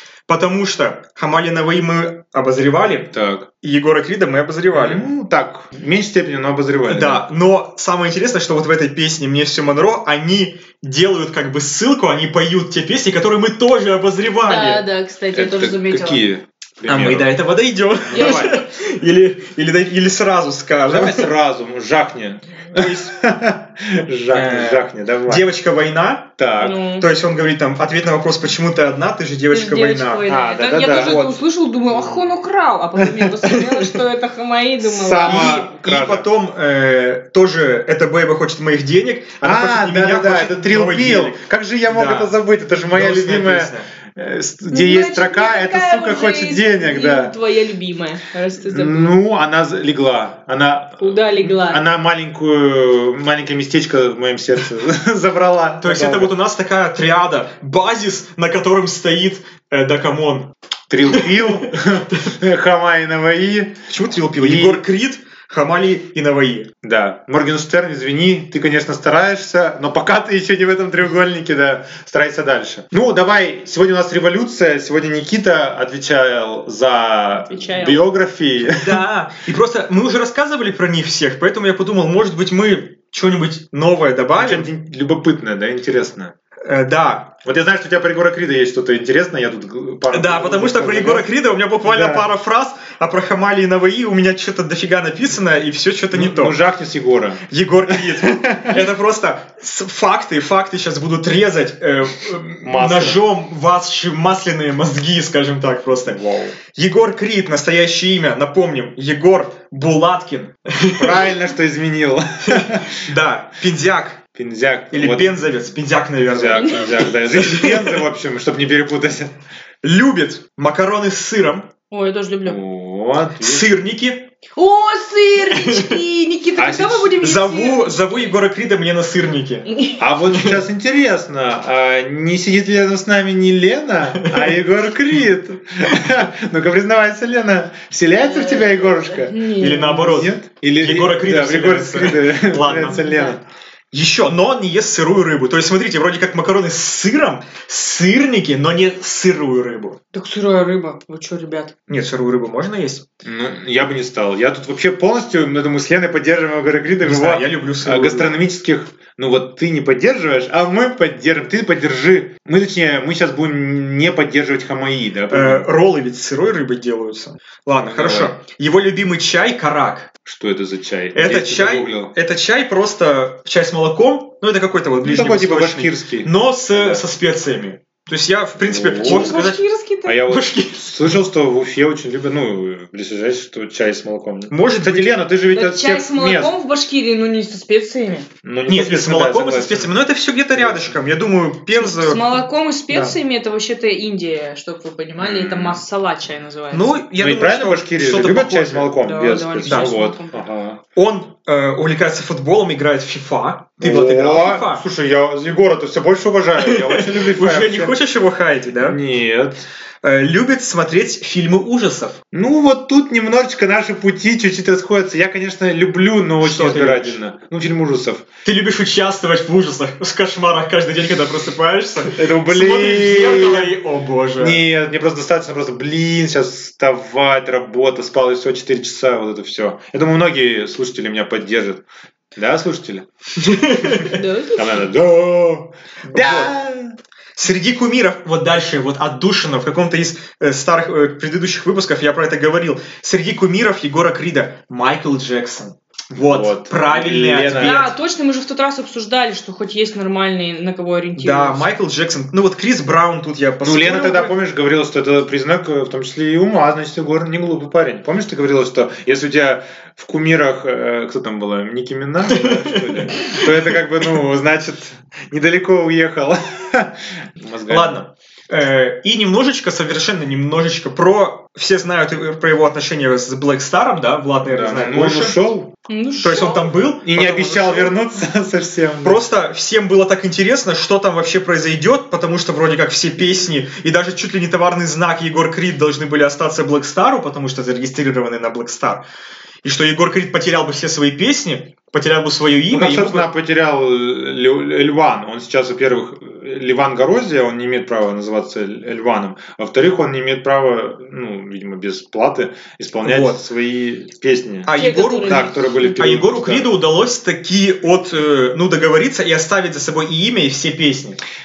потому что Хамали и Наваи мы обозревали, Так. и Егора Крида мы обозревали. Ну, так, в меньшей степени, но обозревали. Да, но самое интересное, что вот в этой песне «Мне все Монро» они делают как бы ссылку, они поют те песни, которые мы тоже Да, обозревали. да, кстати, я тоже заметила. Какие? а мы примеру? до этого дойдем. Я Давай. же- Или, или, дой- или сразу скажем. Давай сразу, ну, жахни. То есть Жахни, Э, жахни, давай. девочка война. Так. Ну. То есть он говорит там ответ на вопрос, почему ты одна, ты же девочка война. А, Это- да-да-да, Я тоже это вот. услышал, думаю, ах, он украл. А потом я посмотрела, что это хамаи, думала. Сам. И, Сама и кража. потом э, тоже эта бэйба хочет моих денег, она А, хочет и меня да, да, хочет это Трил новых Пил. денег. Как же я мог Да. это забыть? Это же моя Грустная любимая песня. Э, с- Ну, где есть значит, строка, я эта такая сука уже хочет из- денег, из- да. Твоя любимая, раз ты забыл. Ну, она за- легла. Она, Куда легла? она маленькую, маленькое местечко в моем сердце забрала. То есть это вот у нас такая триада, базис, на котором стоит э, Дакамон. Трилпил, Хама и Наваи. Почему Трил пил? И- Егор Крид, Хамали и Наваи. Да, Моргенштерн, извини, ты, конечно, стараешься, но пока ты еще не в этом треугольнике, да, старайся дальше. Ну, давай, сегодня у нас революция, сегодня Никита отвечал за Отвечаю. биографии. Да, и просто мы уже рассказывали про них всех, поэтому я подумал, может быть, мы что-нибудь новое добавим. Что-нибудь любопытное, да, интересное. Э, да, Вот я знаю, что у тебя про Егора Крида есть что-то интересное, я тут г- пару... да, потому что про Егора Крида у меня буквально Да. пара фраз, а про Хамали и Наваи у меня что-то дофига написано, и все что-то не Ну, то. Ну, жахни с Егора. Егор Крид. Это просто с- факты, факты сейчас будут резать э, э, Масло. ножом ваши масляные мозги, скажем так, просто. Егор Крид, настоящее имя, напомним, Егор Булаткин. Правильно, что изменил. Да, пиндзяк Пинзяк. или Вот пензовец, пиндзяк, наверное. Пинзяк, пинзяк, да. Жизнь пензы, в общем, чтобы не перепутать. Любит макароны с сыром, Ой, я тоже люблю. Вот. сырники. О, сырнички! Никита, А когда сейчас мы будем есть Зову, зову Егора Крида мне на сырники. сыр? А вот сейчас интересно, а не сидит ли рядом с нами не Лена, а Егор Крид? Ну-ка, признавайся, Лена, вселяется в тебя Егорушка? Нет. Или наоборот. Нет? Или Егора Крида Да, в Егора вселяется. Крида Ладно. вселяется Лена. Еще, но он не ест сырую рыбу. То есть, смотрите, вроде как макароны с сыром, сырники, но не сырую рыбу. Так сырая рыба. Вы что, ребят? Нет, сырую рыбу можно есть. Ну, я бы не стал. Я тут вообще полностью, ну, я думаю, с Леной поддерживаем Горогрида в Не знаю, я его люблю сырую а, рыбу. гастрономических... Ну вот ты не поддерживаешь, а мы поддержим. Ты поддержи. Мы, точнее, мы сейчас будем не поддерживать хамаи, да? Э, по-моему. роллы ведь с сырой рыбы делаются. Ладно, Ну, хорошо. давай. Его любимый чай – карак. Что это за чай? Это Я чай- загуглил. Это чай просто, чай с молоком, ну это какой-то вот Ну, такой типа ближневосточный. башкирский. но с, со специями. То есть я, в принципе, О. могу сказать... Башкирский-то? А я вот Башкир- слышал, что в Уфе очень любят, ну, присажать, что чай с молоком. Может Кстати, быть... Лена, ты же ведь Да от чай всех с молоком в Башкирии, ну не со специями. Ну, не Нет, вкусно, с да, молоком и со согласен. специями. Но это все где-то рядышком. Я думаю, Пенза... С молоком и специями это вообще-то Индия, чтобы вы понимали, это М. массала чай называется. Ну, я ну и думаю, правильно что Башкирия же что-то любят чай с похожее. молоком Да, без да, специй. чай Ну с вот. молоком. Ага. Он э, увлекается футболом, играет в FIFA. Ты вот О, играл в FIFA. Слушай, я Егора то все больше уважаю. Я очень люблю FIFA Уже не вообще. хочешь его хаять, да? Нет. Э, Любит смотреть фильмы ужасов. Ну вот тут немножечко наши пути чуть-чуть расходятся. Я, конечно, люблю, но очень Что ты избирательно. Ну, фильм ужасов. Ты любишь участвовать в ужасах, в кошмарах каждый день, когда просыпаешься. Это, Смотришь в зеркало блин. и, о боже. Нет, мне просто достаточно просто, блин, сейчас вставать, работа, спал и все, 4 часа, вот это все. Я думаю, многие слушатели меня поддержат. Да, слушатели? Да, это Там надо, да, да. Среди кумиров, вот дальше, вот отдушина, в каком-то из э, старых э, предыдущих выпусков я про это говорил. Среди кумиров Егора Крида Майкл Джексон. Вот, Вот. правильный Лена. ответ. Да, точно, мы же в тот раз обсуждали, что хоть есть нормальные, на кого Да, ориентироваться. Майкл Джексон. Ну вот Крис Браун тут я Ну, поспорил Лена тогда, бы. помнишь, говорила, что это признак, э, в том числе и ума, значит, Егор не глупый парень. Помнишь, ты говорила, что если у тебя в кумирах, э, кто там была, Ники Минаж, да, что ли, то это как бы, ну, значит, недалеко уехал. Мозгами. Ладно. Э, И немножечко, совершенно немножечко про... Все знают и про его отношения с Блэк Старом, да? Влад, наверное, Да, знает ну, он больше. ушел Ну То есть он там был. и потом не он обещал ушел. вернуться совсем. да. Просто всем было так интересно, что там вообще произойдет, потому что вроде как все песни и даже чуть ли не товарный знак Егор Крид должны были остаться Блэк Стару, потому что зарегистрированы на Блэк Стар. И что Егор Крид потерял бы все свои песни, потерял бы свое Ну, имя. как, ему бы- собственно, потерял э, Лю- Льван. Он сейчас, во-первых, э, Ливан Горозия, он не имеет права называться Ль- Льваном. Во-вторых, он не имеет права, ну, видимо, без платы исполнять Вот. свои песни. А Те, Егору да, которые были А переведены, Егору да. Криду удалось таки от, э, ну, договориться и оставить за собой и имя, и все песни.